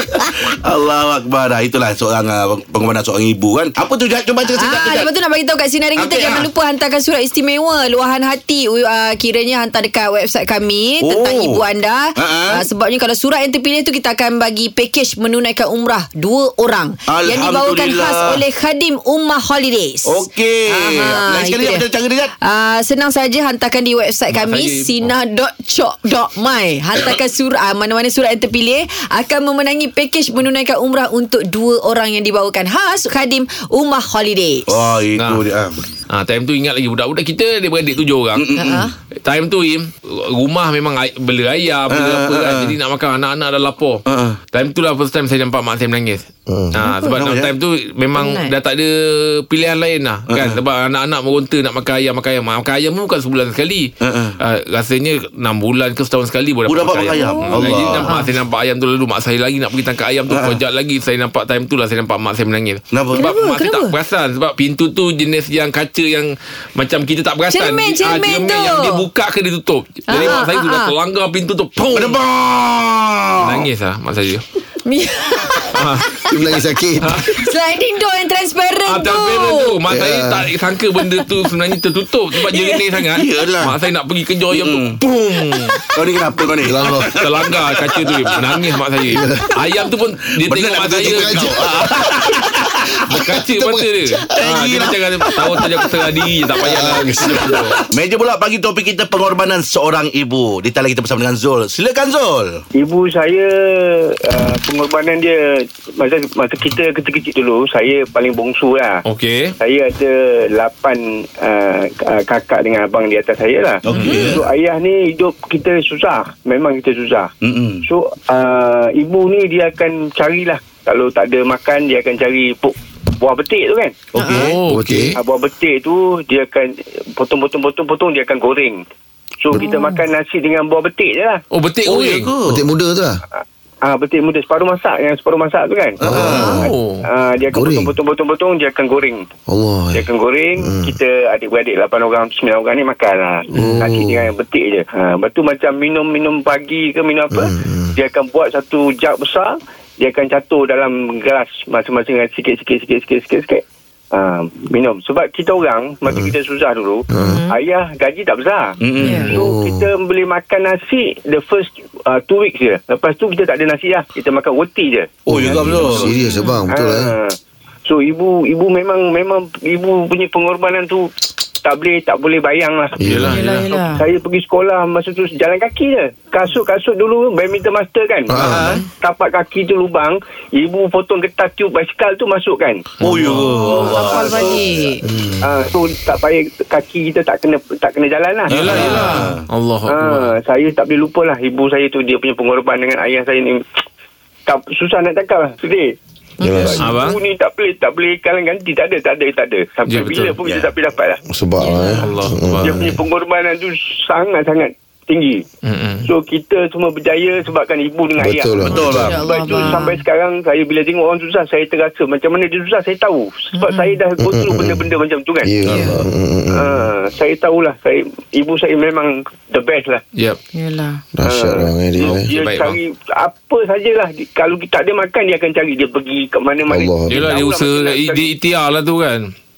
Allah Akbar dah. Itulah seorang uh, Pengorbanan seorang ibu kan Apa tu Jad Cuba cakap Ah, sekejap lepas tu nak bagi tahu kat sinarin kita Okey, jangan ah. lupa hantarkan surat istimewa luahan hati uh, kiranya hantar dekat website kami Oh. tentang ibu anda Ah, ah. uh, sebabnya kalau surat yang terpilih tu kita akan bagi package menunaikan umrah dua orang yang dibawakan Alhamdulillah. khas oleh khadim Ummah Holidays. Okey Ah, Lain sekali itu Macam dia. cara dia Jad Ah, senang saja hantarkan di website saya- kami sina.chok.my. Hantarkan surat ah, mana-mana surat yang terpilih akan memenangi pakej menunaikan umrah untuk dua orang yang dibawakan khas Khadim Ummah Holidays. Oh itu Nah. dia ah. Ha, time tu ingat lagi budak-budak kita dia beradik tujuh orang. mm. Time tu Im, rumah memang ai- bela ayam, bela Ah, apa ah, kan. ah. Jadi nak makan anak-anak dah lapar. ah. Hmm. Time tu lah first time saya nampak mak saya menangis. Ha, sebab Kenapa, dalam Jad? time tu memang Penat. dah tak ada pilihan lain Ah, lah kan. Sebab anak-anak meronta nak makan ayam, makan ayam. Makan ayam pun bukan sebulan sekali. Ah, ah. Ah, rasanya 6 bulan ke setahun sekali baru Oh, dapat, dapat makan ayam. Hmm, Jadi Allah. Ah, nampak saya nampak ayam tu lalu mak saya lagi nak pergi tangkap ayam tu. Kojak lagi saya nampak time tu lah saya nampak mak saya menangis. Kenapa? Sebab Kenapa? mak saya tak Kenapa? perasan Sebab pintu tu jenis yang kaca yang Macam kita tak perasan Cermin, Ah, cermin tu. yang dia buka ke dia tutup Jadi mak Ah, saya ah, sudah ah. terlanggar pintu tu Pum Menebak Nangis lah mak saya Dia menangis sakit Sliding door yang transparent Ah, tu. transparent tu Mak Ya. saya tak sangka benda tu sebenarnya tertutup Sebab Ya. jernih sangat Yalah. Mak saya nak pergi kejar ayam tu Pum Kau ni kenapa kau ni Dalam roh Terlanggar kaca tu Menangis mak saya Ayam tu pun Dia Benda tengok nak mak saya berkaca- berkaca. Ah. Berkaca mata dia Ah, Dia macam lah. kata, Tahu tadi aku serah diri je, Tak payahlah Ya. Meja pula pagi topik kita pengorbanan seorang ibu. Di talian kita bersama dengan Zul. Silakan Zul. Ibu saya uh, pengorbanan dia masa masa kita kecil-kecil dulu saya paling bongsu lah. Oh. Okay Saya ada lapan uh, kakak dengan abang di atas saya lah. Okey. So ayah ni hidup kita susah. Memang kita susah. Mm-mm. So uh, ibu ni dia akan carilah kalau tak ada makan dia akan cari pok buah betik tu kan. Okey. Oh, okay. Ah, buah betik tu dia akan potong-potong-potong-potong dia akan goreng. So kita makan nasi dengan buah betik je lah. Oh, betik Oh, goreng. ya ke? Betik eh? muda tu lah Ah ah betik muda separuh masak yang separuh masak tu kan. Oh. Ah, dia akan Goreng. potong-potong-potong dia akan goreng. Allah. Dia akan goreng Kita adik-beradik 8 orang 9 orang ni makan lah hmm. Nasi dengan yang betik je ha, Lepas tu macam minum-minum pagi ke minum apa Dia akan buat satu jug besar Dia akan catur dalam gelas Masing-masing dengan sikit-sikit Sikit-sikit Sikit-sikit ha, Minum Sebab kita orang Masa kita susah dulu Ayah gaji tak besar Mm-mm. Yeah. So kita boleh makan nasi The first uh, two weeks je Lepas tu kita tak ada nasi lah Kita makan roti je Oh, juga betul. Serius abang, betul eh. Ah. So ibu ibu memang memang ibu punya pengorbanan tu tak boleh tak boleh bayang lah. Yelah. Yelah, So, yelah. saya pergi sekolah masa tu jalan kaki je. Kasut-kasut dulu badminton master kan. Ah. Tapak kaki tu lubang, ibu potong getah tube basikal tu masukkan. Oh, ya. Kapal balik. Hmm. Ah so tak payah kaki kita tak kena tak kena jalan lah. Yelah, yelah. Allah Akbar. Ah, saya tak boleh lupa lah ibu saya tu dia punya pengorban dengan ayah saya ni. Tak susah nak cakap lah. Sedih. Hmm. Yelah. Abang? Ibu ni tak boleh tak boleh kalang ganti tak ada tak ada tak ada. Sampai Ya, yeah, betul. bila pun yeah. Ya. kita tak boleh dapat lah. Sebab eh. Allah Hmm. Akbar. Dia punya pengorbanan tu sangat-sangat tinggi. Mm-mm. So kita semua berjaya sebabkan ibu dengan ayah. Hmm. Betul lah. Betul lah. Ya Sebab Allah, tu abang. sampai sekarang saya bila tengok orang susah saya terasa macam mana dia susah saya tahu. Sebab saya dah go through benda-benda macam tu kan. Hmm. Ya. Ah, saya tahulah saya ibu saya memang the best lah. Ah. Yep. Yelah. Dahsyat bang eh dia eh. Ya. Dia Baik, cari apa sajalah Di- kalau kita tak ada makan dia akan cari dia pergi ke mana-mana. Allah. Oh. Yelah dia Tahu lah usaha macam nak Dia cari. ikhtiar lah tu kan